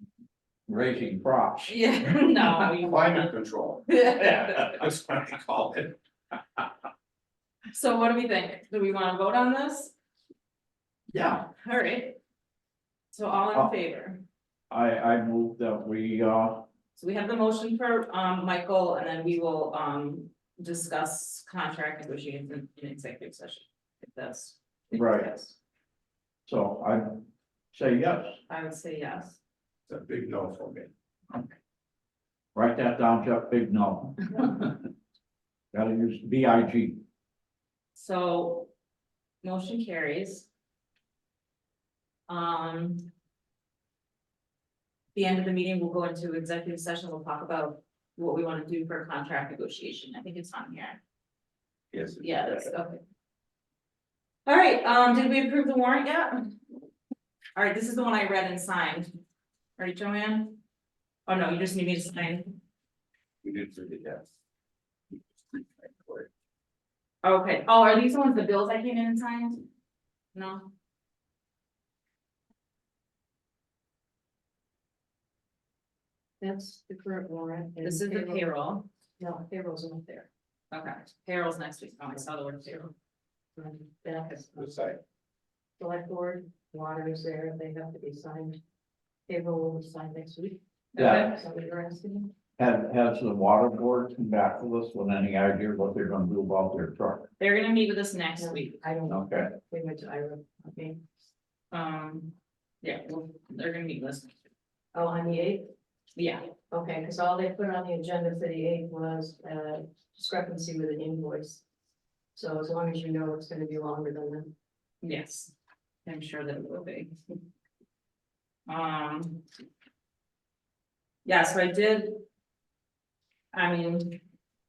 raising crops. Yeah, no, you Climate won't. control. That's what I call it. So what do we think? Do we wanna vote on this? Yeah. All right. So all Oh. in favor? I, I move that we, uh, So we have the motion for, um, Michael, and then we will, um, discuss contract negotiations in in executive session. If that's. if Right. that's- so I say yes, I would say yes. It's a big no for me. write that down, Jeff, big no. Gotta use B I G. So, motion carries. Um. The end of the meeting, we'll go into executive session, we'll talk about what we wanna do for contract negotiation, I think it's on here, Yes. yeah, that's, okay. All right, um, did we approve the warrant yet? All right, this is the one I read and signed, right, Joanne? Oh, no, you just need me to sign, We did for the yes. okay, oh, are these the ones, the bills I came in and signed? No? That's the current warrant. and This is the payroll, No, payroll's not there. okay, payroll's next week, oh, I saw the word payroll. Um, That is, The site. select board, water is there, they have to be signed. Payroll will be signed next week. Yeah. Is that what you're asking? Has, has the water board come back to us with any idea what they're gonna do about their truck? They're gonna meet with us next No, week, I don't know, Okay, we went to Ira, okay, um, yeah, well, they're gonna meet with us, oh, on the eighth, yeah, okay, because all they put on the agenda for the eighth was uh discrepancy with an invoice. So as long as you know it's gonna be longer than that. yes, I'm sure that it will be. Um. Yeah, so I did. I mean.